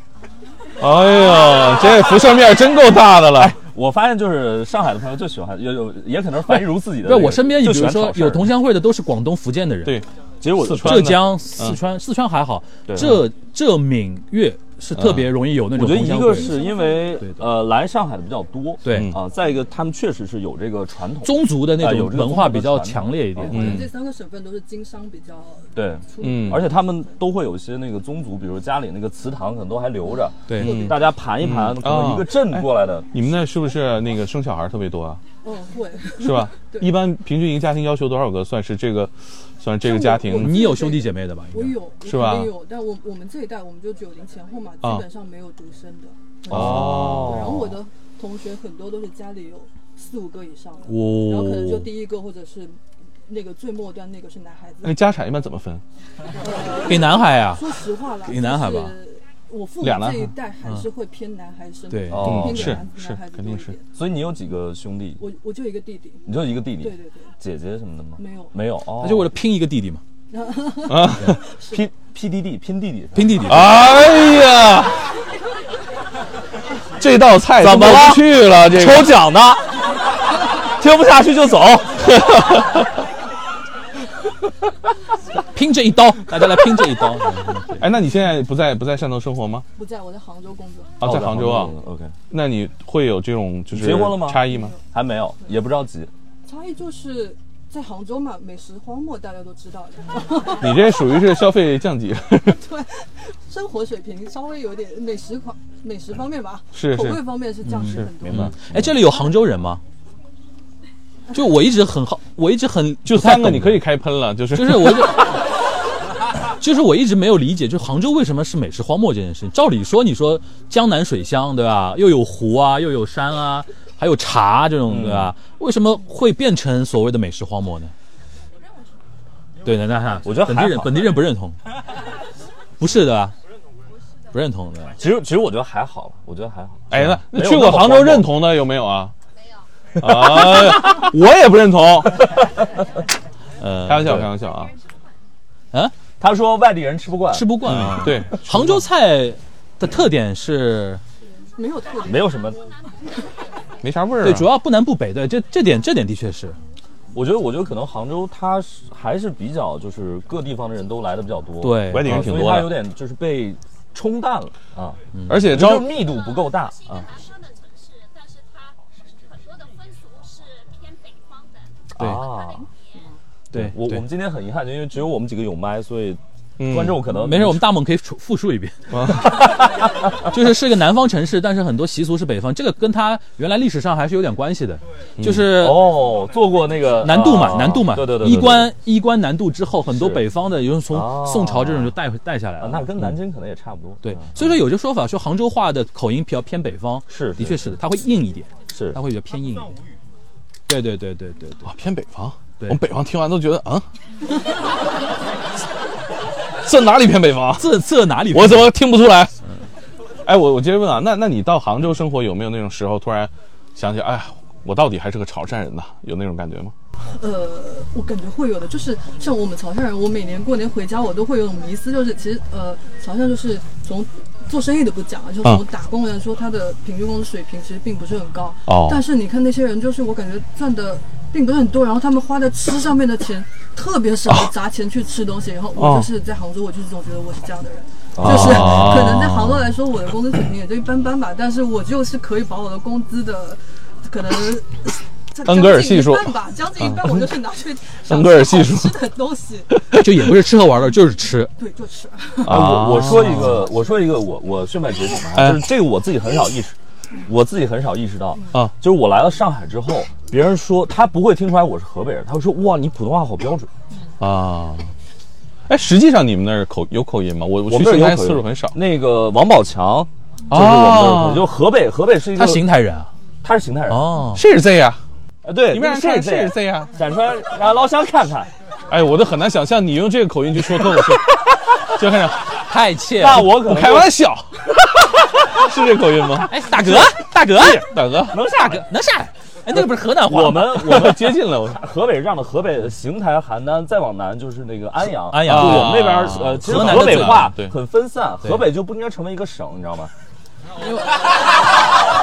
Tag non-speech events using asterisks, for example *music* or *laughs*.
哎呦， *laughs* 这辐射面真够大的了。我发现就是上海的朋友最喜欢，有有也可能是樊一茹自己的对那个。我身边，你就比喜如欢说挑事儿有同乡会的都是广东、福建的人，对，其实我四川浙嗯江、四川、四川还好，浙浙闽粤是特别容易有那嗯我种觉得同乡一会个的。是因为对对呃来上海的比较多，对啊，再一个他们确实是有这个传统，宗族的那啊有种这个文化比宗较族的传统强烈一点。嗯这三个省份都是经商比较对，出名。嗯，而且他们都会有一些那个宗族，比如家里那个祠堂可能都还留着，对嗯大家盘一盘，可能一个镇过来的，你们那是不是那个生小孩特别多啊？嗯，会。是 *laughs* 吧？一般平均一个家庭要求多少个算是这个，算是这个家我庭们你有兄弟姐妹的吧？应我该有，我是吧肯定有，但我我们这一代，我们就九零前后嘛，啊基本上没有独生的。哦然后我的同学很多都是家里有四五个以上的，哦然后可能就第一个或者是那个最末端那个是男孩那子。家产一般怎么分？给男孩啊，说实话啦，给男孩吧。我父母俩男孩嗯这一代还是会偏男孩生，对嗯哦偏给是男是男孩子肯多定一是嗯点。所以你有几个兄弟？我我就一个弟弟，你就一个弟弟，对对对，姐姐什么的吗？没有没有哦，那就为了拼一个弟弟嘛，拼拼弟弟，拼弟弟。拼弟弟。啊哎呀，这道菜怎么了都不去了，这个抽奖的，听不下去就走。拼这一刀，大家来拼这一刀。嗯哎，那你现在不在不在汕头生活吗？不在我在杭州工作。哦啊，在杭州啊。 ，OK，那你会有这种就是结婚了吗差异吗？还没有，也不着急。差异就是在杭州嘛，美食荒漠大家都知道的， *laughs* *laughs* 你这属于是消费降 *laughs* 级，生活水平稍微有点美食狂，美食方面吧，是嗯口是味方面是降低很多。的。哎，这里有杭州人吗？就我一直很好，我一直很就不太三个懂你可以，开喷了，就是就是我就。就是我一直没有理解，就杭州为什么是美食荒漠这件事情。照理说，你说江南水乡，对吧？又有湖啊，又有山啊，还有茶这种，对吧？嗯为什么会变成所谓的美食荒漠呢？对的，那哈，我觉得本地还人好本地人不认同，不是的吧？不认同的。其实其实我觉得还好，我觉得还好。 *laughs* 哎，那没那有去过那么杭州荒漠认同的有没有啊？啊，我也不认 *laughs* 同，呃，开玩笑，开玩笑啊，他说外地人吃不惯，吃不惯啊。嗯，，对， *laughs* 杭州菜的特点是，啊没有特点。没有什么。没啥味儿啊，对，主要不南不北，对，这这点这点的确是，我觉得，我觉得可能杭州它是还是比较就是各地方的人都来的比较多，对外地啊，人所挺以多它有的，点就是被冲淡了啊，而且就招是密度不够大啊。它生的城市，但是它很多的风俗是偏北方的。对啊，对，我对我们今天很遗憾，因为只有我们几个有麦，所以嗯观众可能没事，我们大梦可以重复述一 *laughs* 遍，就是是个南方城市，但是很多习俗是北方，这个跟它原来历史上还是有点关系的，就是嗯哦做过那个南渡嘛，啊南渡嘛，对对对，对衣冠衣冠南渡之后，很多是北方的，有人从哦宋朝这种就带回带下对来啊了，嗯那跟南京可能也差不多，对啊，所以说有些说法说杭州话的口音比较偏北方，是的确是的，它会硬一点，是它会比较偏硬一点。对对对对对对，啊偏北方，我对们北方听完都觉得 *laughs* 啊，这哪里偏北方？啊这这哪里？我怎么听不出来？哎，我我接着问啊，那那你到杭州生活有没有那种时候突然想起，哎呀，我到底还是个潮汕人呐？有那种感觉吗？呃，我感觉会有的，就是像我们潮汕人，我每年过年回家，我都会有种迷思，就是其实呃，潮汕就是从做生意的不讲啊，就从打工人说他的平均工资水平其实并不是很高，哦但是你看那些人，就是我感觉赚的并不是很多，然后他们花在吃上面的钱特别少，砸钱去吃东西，然后我就是在杭州，我就是总觉得我是这样的人。 *laughs* 就是可能在杭州来说，我的工资水平也就一般般吧，但是我就是可以把我的工资的可能恩格尔系数啊嗯将近一半吧，将近一半我就是拿去恩格尔系数想吃好吃的东西，就也不是吃喝玩乐，就是吃。对，就吃。啊，我我说一哦个，我说一个，我我顺便提醒哎啊，就是这个我自己很少意识，我自己很少意识到啊，就是我来了上海之后，别人说他不会听出来我是河北人，他会说哇，你普通话好标准。啊， *laughs* 哎，实际上你们那儿口有口音吗？我我我去们这儿邢有台口次音数很少。那个王宝强，就是我们这儿有口啊音，就河北，河北是一个他邢台人啊，他是邢台人，哦，是这样，啊对，你们是看是这这样，样。展出来让老乡看 *laughs* 看。哎，我都很难想象你用这个口音去说脱口 *laughs* 秀，就很想。太怯了。那我可我能开玩笑， *laughs* 是这口音吗？哎，大哥，大哥，大哥，能大下哥，能下来？哎，那个不是河南话吗？我们我我们们接近了，我河北让的河北邢台、邯郸，再往南就是那个安阳。安阳就我们那边儿啊呃，其实河南河的北自然话对很分散，对河北就不应该成为一个省，你知道吗？ *laughs*